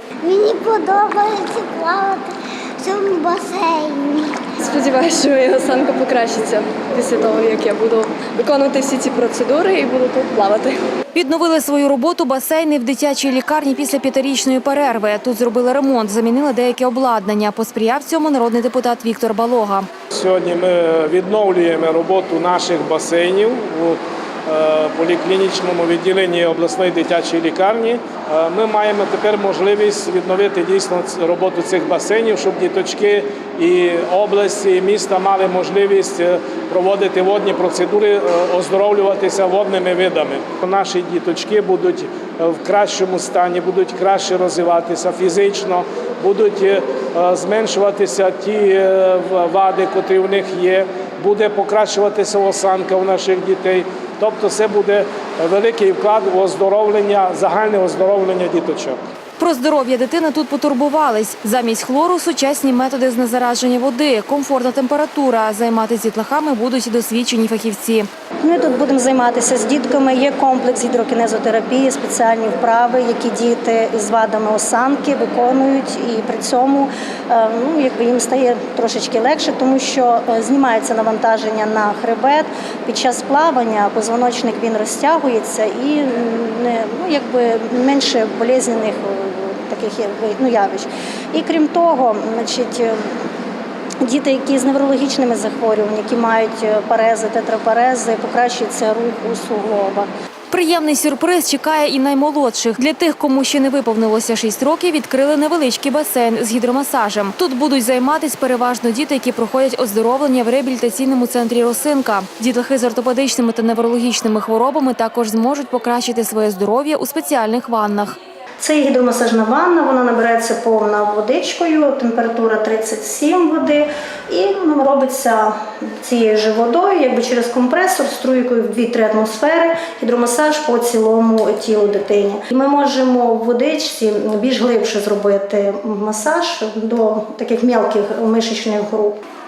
Мені подобається плавати цьому басейні. Сподіваюся, що моя осанка покращиться після того, як я буду виконувати всі ці процедури і буду тут плавати. Відновили свою роботу басейни в дитячій лікарні після п'ятирічної перерви. Тут зробили ремонт, замінили деяке обладнання. Посприяв цьому народний депутат Віктор Балога. Сьогодні ми відновлюємо роботу наших басейнів поліклінічному відділенні обласної дитячої лікарні. Е, Ми маємо тепер можливість відновити дійсно роботу цих басейнів, щоб діточки і області, і міста мали можливість е, проводити водні процедури, е, оздоровлюватися водними видами. Наші діточки будуть е, в кращому стані, будуть краще розвиватися фізично, будуть е, е, зменшуватися ті е, вади, котрі в них є, буде покращуватися осанка у наших дітей. Тобто це буде великий вклад у оздоровлення, загальне оздоровлення діточок. Про здоров'я дитини тут потурбувались. Замість хлору сучасні методи знезараження води, комфортна температура. Займатися дітлахами будуть досвідчені фахівці. Ми тут будемо займатися з дітками. Є комплекс гідрокінезотерапії, спеціальні вправи, які діти з вадами осанки виконують, і при цьому е, ну, якби їм стає трошечки легше, тому що е, знімається навантаження на хребет. Під час плавання позвоночник він розтягується і якби менше болезненних е, таких ну, явищ. І крім того, значить. е, Діти, які з неврологічними захворюваннями, які мають е, парези, тетрапарези, покращується рух у суглобах. Приємний сюрприз чекає і наймолодших. Для тих, кому ще не виповнилося 6 років, відкрили невеличкий басейн з гідромасажем. Тут будуть займатися переважно діти, які проходять оздоровлення в реабілітаційному центрі Росинка. Дітлахи з ортопедичними та неврологічними хворобами також зможуть покращити своє здоров'я у спеціальних ваннах. Це гідромасажна ванна, вона набирається повна водичкою, температура 37 води, і робиться цією же водою, якби через компресор, струйкою в 2-3 атмосфери, гідромасаж по цілому тілу дитині. І ми можемо в водичці більш глибше зробити масаж до таких мелких мишечних груп.